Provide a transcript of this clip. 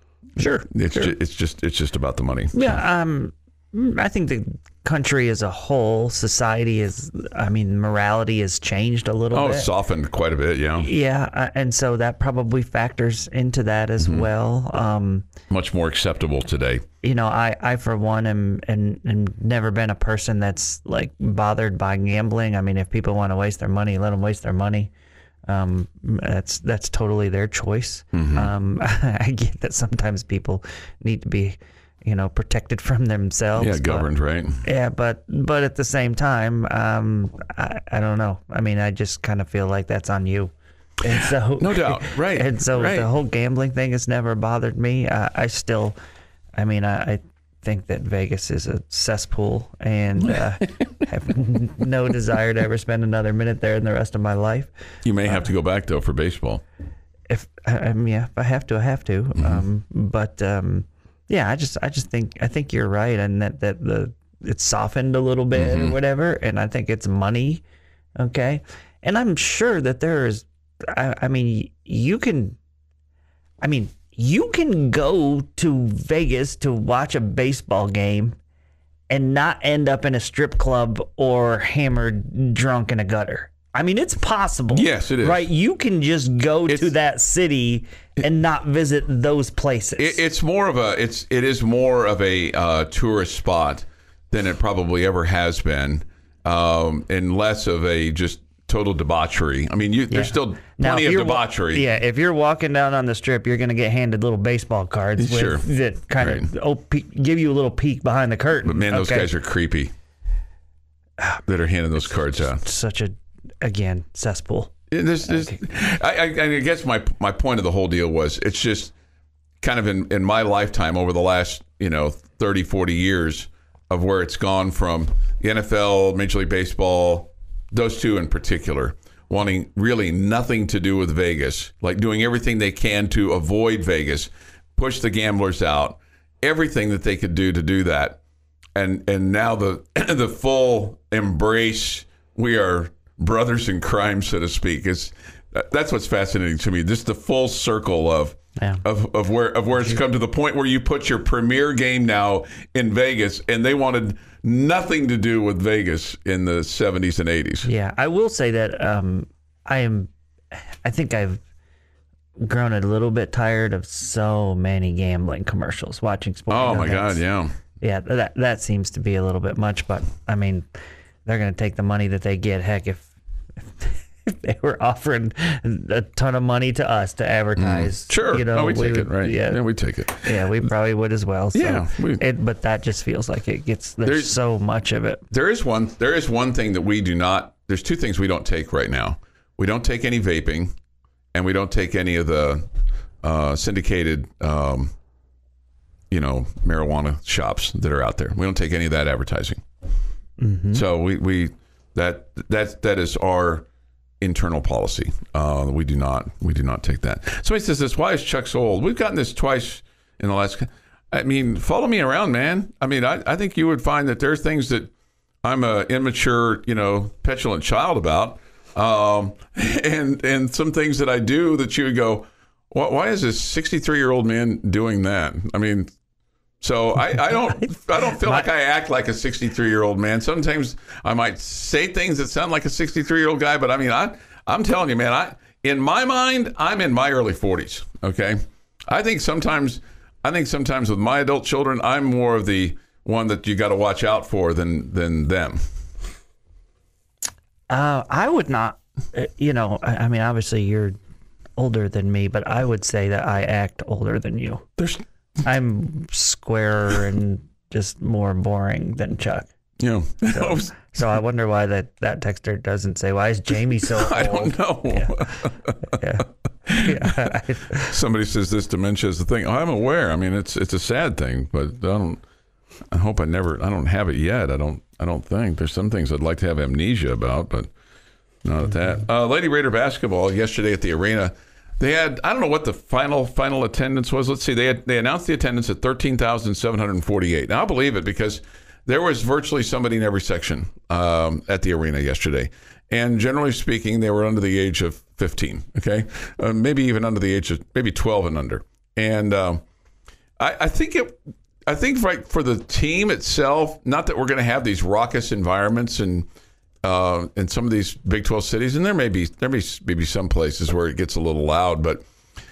Sure. It's ju- it's just it's just about the money. Yeah, um, I think the country as a whole, society is, I mean, morality has changed a little Oh, bit. softened quite a bit. Yeah, yeah, uh, and so that probably factors into that as Mm-hmm. well. Um, much more acceptable today. you know, I, I for one am and, and never been a person that's like bothered by gambling. I mean, if people want to waste their money, let them waste their money. Um, that's that's totally their choice. Um, I get that sometimes people need to be, you know, protected from themselves. Yeah, but- governed right. yeah, but but at the same time, um, I, I don't know. I mean, I just kind of feel like that's on you. And so, No doubt. Right, And so right. the whole gambling thing has never bothered me. I, I still, I mean, I, I think that Vegas is a cesspool, and uh, have no desire to ever spend another minute there in the rest of my life. You may have to go back though for baseball. If I I yeah, if I have to, I have to. Mm-hmm. Um, but um, yeah, I just, I just think, I think you're right, and that that the it's softened a little bit Mm-hmm. or whatever, and I think it's money, okay. And I'm sure that there is, I, I mean, you can, I mean, you can go to Vegas to watch a baseball game and not end up in a strip club or hammered drunk in a gutter. I mean, it's possible. Yes, it is. Right? You can just go to that city and not visit those places. It, it's more of a it's it is more of a uh, tourist spot than it probably ever has been, um, and less of a just total debauchery. I mean, you, there's still plenty if of debauchery. Yeah, if you're walking down on the strip, you're going to get handed little baseball cards with, Sure. that kind Right. of oh, pe- give you a little peek behind the curtain. But man, those Okay. guys are creepy. That are handing those cards out. such a again cesspool. Yeah, There's, uh, there's, I, I, I guess my my point of the whole deal was it's just kind of in, in my lifetime over the last you know 30 40 years of where it's gone from the NFL Major League Baseball those two in particular wanting really nothing to do with Vegas like doing everything they can to avoid Vegas push the gamblers out everything that they could do to do that, and and now the the full embrace. We are brothers in crime, so to speak. Is that's what's fascinating to me. Just the full circle of Yeah. of, of where of where it's come to the point where you put your premier game now in Vegas, and they wanted nothing to do with Vegas in the seventies and eighties. Yeah, I will say that um, I am. I think I've grown a little bit tired of so many gambling commercials. Watching sports. Oh my God, yeah. yeah. That that seems to be a little bit much, but I mean, they're going to take the money that they get. Heck, if if they were offering a ton of money to us to advertise, Sure, you know, oh, we take would- it, right? Yeah, we take it. yeah, we probably would as well. So. Yeah, we- it, but that just feels like it gets there's, There's- so much of it. There is one. There is one thing that we do not. There's two things we don't take right now. We don't take any vaping, and we don't take any of the uh, syndicated, um, you know, marijuana shops that are out there. We don't take any of that advertising. So we, we that that that is our internal policy. Uh, we do not we do not take that. Somebody says this. Why is Chuck so old? We've gotten this twice in the last. I mean, follow me around, man. I mean, I, I think you would find that there's things that I'm a immature, you know, petulant child about, um, and and some things that I do that you would go, why, why is this 63 year old man doing that? I mean, so I, I don't I don't feel like I act like a 63 year old man. Sometimes I might say things that sound like a 63 year old guy, but I mean I I'm telling you, man, I in my mind I'm in my early 40s. Okay, I think sometimes I think sometimes with my adult children I'm more of the one that you got to watch out for than than them. Uh, I would not, uh, you know, I, I mean, obviously you're older than me, but I would say that I act older than you. There's I'm squarer and just more boring than Chuck. you know I was- So I wonder why that, that texter doesn't say, why is Jamie so old? I don't know. Yeah. yeah. Somebody says this dementia is the thing. I'm aware. I mean, it's it's a sad thing, but I don't. I hope I never. I don't have it yet. I don't. I don't think there's some things I'd like to have amnesia about, but not at that. Uh, Lady Raider basketball yesterday at the arena. They had. I don't know what the final final attendance was. Let's see. They had. They announced the attendance at thirteen thousand seven hundred forty-eight. Now I believe it because there was virtually somebody in every section um, at the arena yesterday. And generally speaking, they were under the age of 15, okay? Uh, maybe even under the age of maybe 12 and under. And um, I, I think it, I think right for the team itself, not that we're going to have these raucous environments and uh, in some of these Big 12 cities, and there may be there may maybe some places where it gets a little loud, but